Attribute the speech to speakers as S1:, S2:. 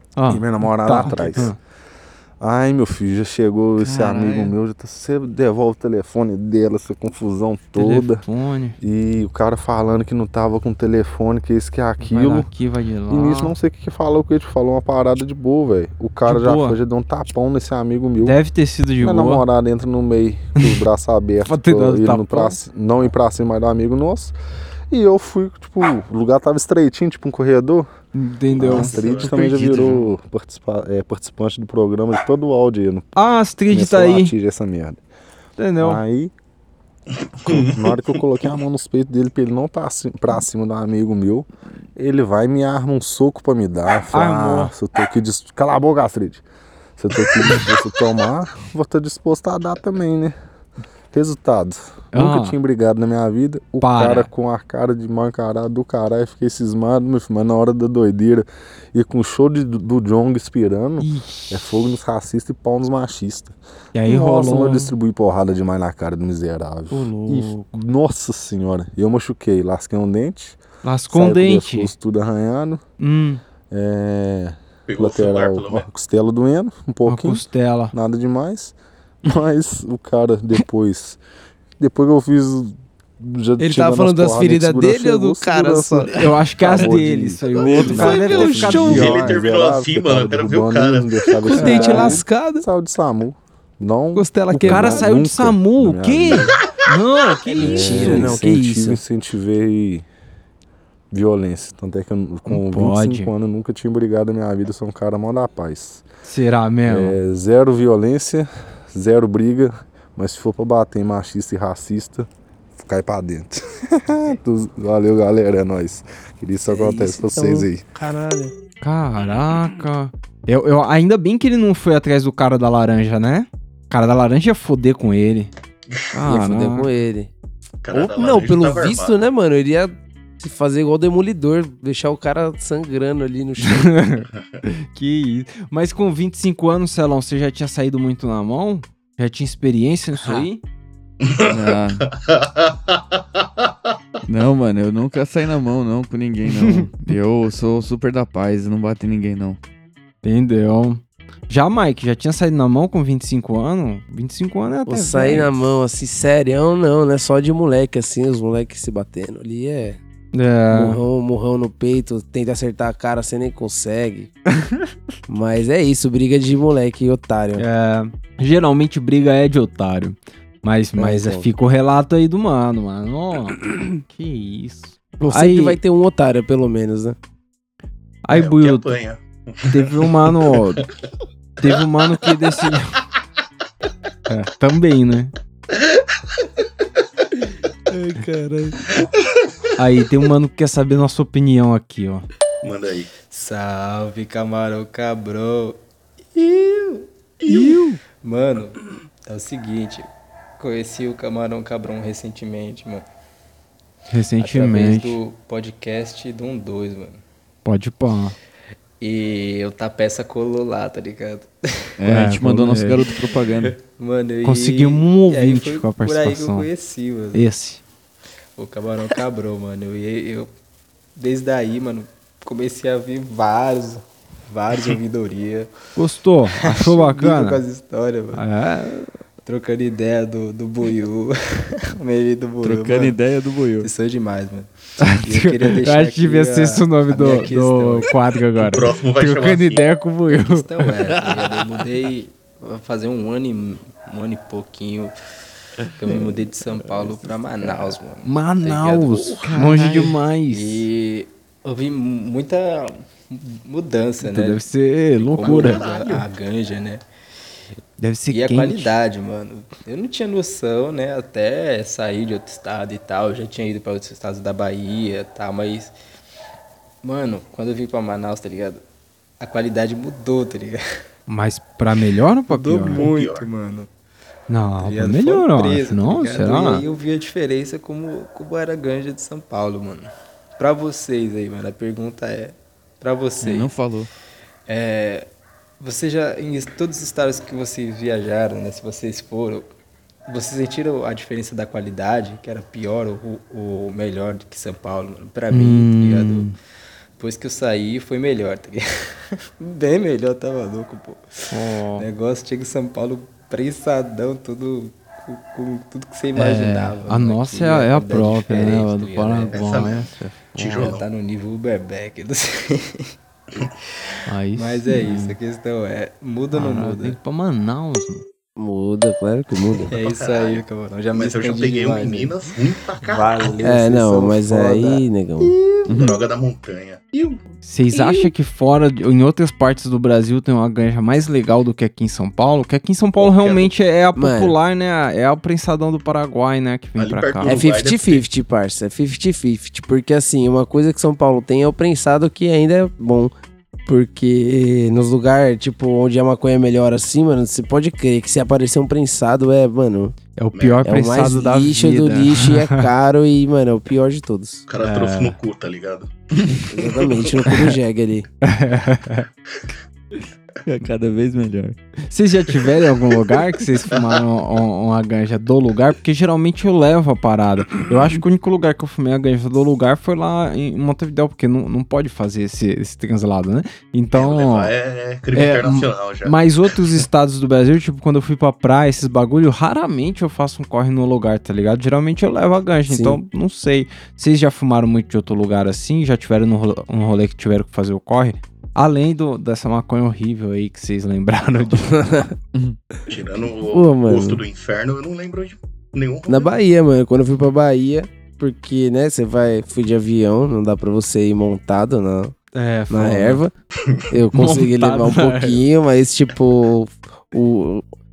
S1: Ah,
S2: e minha namorada
S1: tá.
S2: lá atrás.
S1: Ah.
S2: Ai, meu filho, já chegou esse
S1: Caralho.
S2: amigo meu, já tá, você devolve o telefone dela, essa confusão toda.
S1: Telefone.
S2: E o cara falando que não tava com telefone, que isso, que aquilo.
S1: Vai daqui, vai de lá.
S2: E nisso não sei o que, que falou, que ele falou uma parada de boa, velho. O cara
S1: De
S2: já
S1: boa?
S2: foi, já deu um tapão nesse amigo meu.
S1: Deve ter sido de
S2: Minha
S1: boa.
S2: namorada entra no meio, com os braços abertos,
S1: Pra ter
S2: pra
S1: dado
S2: ele não,
S1: tapão.
S2: pra, ci- não ir pra cima do amigo nosso. E eu fui, tipo, o lugar tava estreitinho, tipo um corredor.
S1: Entendeu.
S2: A Astrid
S1: Tô
S2: também já
S1: é perdido né?
S2: virou participa- é, participante do programa de todo o áudio. aí, No,
S1: Ah, a Astrid
S2: começou
S1: tá
S2: a
S1: aí.
S2: latir essa merda.
S1: Entendeu.
S2: Aí, na hora que eu coloquei a mão nos peitos dele pra ele não tá ci- pra cima do amigo meu, ele vai e me arma um soco pra me dar. Eu falo,
S1: Armou.
S2: ah, se eu tô aqui dis... Cala a boca, Astrid. Se eu tô aqui disposto a tomar, vou estar disposto a dar também, né? Resultado.
S1: Ah.
S2: Nunca tinha brigado na minha vida. O
S1: Para.
S2: cara com a cara de mancará do caralho, fiquei cismado, meu filho, mas na hora da doideira e com o show de- do Jong inspirando, é fogo nos racistas e pau nos machistas.
S1: E aí
S2: Nossa,
S1: rolou- um-
S2: mas eu distribuí porrada demais na cara do miserável.
S1: Ô, louco.
S2: E, nossa senhora, eu machuquei, lasquei um dente.
S1: Lascou um
S2: saiu com o
S1: dente.
S2: pescoço tudo arranhado.
S1: Hum.
S2: É,
S1: Pegou o
S2: lateral,
S1: celular, pelo
S2: ó, costela doendo um pouquinho.
S1: costela.
S2: Nada demais. Mas o cara depois, depois que eu fiz já
S1: Ele
S2: tirando
S1: tava
S2: as
S1: falando das
S2: porradas,
S1: feridas
S2: segurança
S1: dele ou do
S2: chegou,
S1: cara
S2: segurança
S1: só? Eu acho que é as
S2: acabou
S1: dele,
S2: de-
S1: isso aí. O outro cara deve ter ficado pior,
S3: Ele terminou
S2: miserável,
S3: assim,
S2: que
S3: mano,
S2: tava
S3: eu quero ver o
S2: derrubando,
S3: cara.
S2: não deixava
S1: Com o
S2: esse
S1: um dente
S2: cara aí.
S1: lascado.
S2: Saiu de SAMU. Não.
S1: Costela
S2: não,
S1: quebrada. O cara
S2: não,
S1: saiu de
S2: nunca
S1: SAMU,
S2: na
S1: o
S2: minha
S1: quê?
S2: vida.
S1: Não, que
S2: É,
S1: mentira. é Não, que
S2: incentivo,
S1: isso.
S2: incentivei violência. Tanto é que eu, com
S1: Não pode.
S2: 25 anos eu nunca tinha brigado na minha vida. Eu sou um cara mó da paz.
S1: Será mesmo?
S2: É, zero violência, zero briga. Mas se for pra bater em machista e racista, cai pra dentro. Valeu, galera. É nóis. Queria
S4: É,
S2: isso acontece pra vocês aí.
S5: Caralho.
S1: Caraca. Eu, eu, ainda bem que ele não foi atrás do cara da laranja, né? O cara da laranja ia foder com ele.
S6: Ia foder
S1: Caraca.
S6: com ele.
S1: Cara,
S6: Ou-
S4: tá
S1: da
S6: Ah, não,
S1: laranja
S6: pelo
S3: tá
S1: tava
S6: visto,
S1: armado.
S6: né, mano? Ele ia se fazer igual o Demolidor, deixar o cara sangrando ali no chão.
S1: que isso. Mas com 25 anos, Celão, você já tinha saído muito na mão? Já tinha experiência nisso aí?
S7: Não, mano, eu nunca saí na mão, não, com ninguém, não. eu sou super da paz, não bato em ninguém, não.
S1: Entendeu? Já, Mike, já tinha saído na mão com 25 anos? 25 anos é até.
S6: Pô, sair na mão, assim, serião não, né? Só de moleque, assim, os moleques se batendo ali é.
S1: É.
S6: Murrão, murrão no peito, tenta acertar a cara, você nem consegue. Mas é isso, briga de moleque e otário.
S1: É, geralmente briga é de otário. Mas, mas é,
S6: então.
S1: fica o relato aí do mano, mano. Ó, que isso.
S6: Não
S1: Aí-
S6: sempre vai ter um otário, pelo menos, né?
S3: É
S1: Aí,
S6: o
S1: Buiu,
S6: que apanha.
S1: teve um mano. ó, teve um mano que decidiu. É, também, né?
S6: Ai, caralho.
S1: Aí, tem um mano que quer saber nossa opinião aqui, ó.
S3: Manda aí.
S4: Salve, camarão cabrão. Iu! Iu! Mano, é o seguinte. Conheci o Camarão Cabrão recentemente, mano. Através
S1: Recentemente.
S4: do podcast do 1-2, mano.
S1: Pode pá.
S4: E eu tá peça colou lá, tá ligado?
S7: É, a gente mandou nosso
S1: é.
S7: garoto propaganda.
S4: Mano, e-
S1: Conseguimos um
S4: e aí
S1: ouvinte
S4: foi
S1: com a
S4: por aí que eu
S1: participação.
S4: conheci, mano.
S1: Esse.
S4: O Camarão Cabrão, mano. E eu, desde aí, mano, comecei a vir vários, vários ouvidoria.
S1: Gostou? Achou
S4: Com as
S1: bacana?
S4: histórias, mano.
S1: É.
S4: Trocando ideia do, do Buiu. O meme do Buiu.
S7: Trocando ideia do Buiu.
S4: Isso é demais, mano. E eu queria
S1: Eu
S4: deixar
S1: acho que devia
S4: aqui
S1: ser
S4: a-
S1: esse o nome
S4: a minha
S1: do, do quadro agora. Trocando
S3: assim,
S1: ideia com o Buiu.
S4: Então é, tá ligado? eu mudei vai fazer um ano e um ano e pouquinho. que Eu me mudei de São Paulo pra Manaus, mano. tá
S1: Manaus,
S4: ligado? Uhum.
S1: caralho. longe demais.
S4: E houve muita mudança,
S1: Então
S4: né?
S1: deve ser
S4: Como
S1: loucura.
S4: A, a ganja, né?
S1: Deve ser
S4: e a
S1: quente.
S4: qualidade, mano. Eu não tinha noção, né? Até sair de outro estado e tal. Eu já tinha ido pra outros estados da Bahia e tal, mas. Mano, quando eu vim pra Manaus, tá ligado? A qualidade mudou, tá ligado?
S1: Mas pra melhor ou pra
S4: Mudou
S1: pior?
S4: muito, mano.
S1: Não,
S4: Tá
S1: pra
S4: ligado?
S1: melhor,
S4: Foi
S1: eu
S4: preso,
S1: acho. Não,
S4: tá ligado? E
S1: será?
S4: aí eu vi a diferença como, como era a ganja é de São Paulo, mano. Pra vocês aí, mano, a pergunta é... Pra vocês...
S7: Não falou.
S4: É, você já... Em todos os estados que vocês viajaram, né? Se vocês foram... Vocês sentiram a diferença da qualidade? Que era pior ou, ou melhor do que São Paulo? Mano? Pra mim, tá ligado?
S1: Hum.
S4: Depois que eu saí, foi melhor, tá ligado? Bem melhor, tá maluco, pô. O negócio chega em São Paulo prensadão, tudo com, com tudo que você imaginava. né?
S1: a nossa
S4: Aqui
S1: é a- é a
S4: qualidade
S1: própria, né?
S4: diferente,
S1: A do
S4: tá ligado?
S1: Paraguai,
S3: é
S4: Essa-
S1: essa.
S4: Já
S8: É,
S4: tá no nível Uberback, não sei.
S1: Aí
S4: Mas
S1: sim.
S4: é isso, a questão é, muda ou não
S1: Caralho,
S4: muda?
S1: Tem que ir pra Manaus, mano. Muda, claro que muda.
S4: É isso aí, camarão. Já me
S3: Mas eu já
S4: estendi
S3: peguei um em
S4: demais,
S8: né?
S4: né? hein?
S3: Minas ruim pra caralho.
S6: É, não, mas aí, negão.
S3: Droga da montanha.
S1: Vocês acham que fora, de- em outras partes do Brasil, tem uma granja mais legal do que aqui em São Paulo? Que aqui em São Paulo realmente é a
S6: Mano.
S1: popular, né? É a prensadão do Paraguai, né? Que vem pra cá.
S6: É 50-50, parça. É 50-50. Porque, assim, uma coisa que São Paulo tem é o prensado que ainda é bom. Porque nos lugares, tipo, onde a maconha é melhor assim, mano, você pode crer que se aparecer um prensado é, mano.
S1: É o pior
S6: é o mais
S1: prensado da
S6: lixo do
S1: vida.
S6: lixo e é caro e, mano, é o pior de todos. O
S3: cara
S1: é.
S3: trouxe no cu, tá ligado?
S6: Exatamente, no cu do jegue ali.
S7: É cada vez melhor.
S1: Vocês já tiveram em algum lugar que vocês fumaram um- um- uma ganja do lugar? Porque geralmente eu levo a parada. Eu acho que o único lugar que eu fumei a ganja do lugar foi lá em Montevideo, porque não, não pode fazer esse, esse translado, né? Então.
S3: levar é- é crime internacional já.
S1: Mas outros estados do Brasil, tipo, quando eu fui pra praia, esses bagulho, raramente eu faço um corre no lugar, tá ligado? Geralmente eu levo a ganja,
S6: Sim.
S1: então não sei. Vocês já fumaram muito de outro lugar assim? Já tiveram num rolo- um rolê que tiveram que fazer o corre? Além do, dessa maconha horrível aí que vocês lembraram de.
S3: Tirando
S6: Pô,
S3: o
S6: mano.
S3: gosto do inferno, eu não lembro de nenhum.
S6: Na Bahia, mano. Quando eu fui pra Bahia, porque, né, você vai, fui de avião, não dá pra você ir montado na,
S1: É,
S6: na
S1: foda.
S6: erva. Eu consegui
S1: Montado
S6: levar um
S1: na erva.
S6: pouquinho, mas, tipo, o,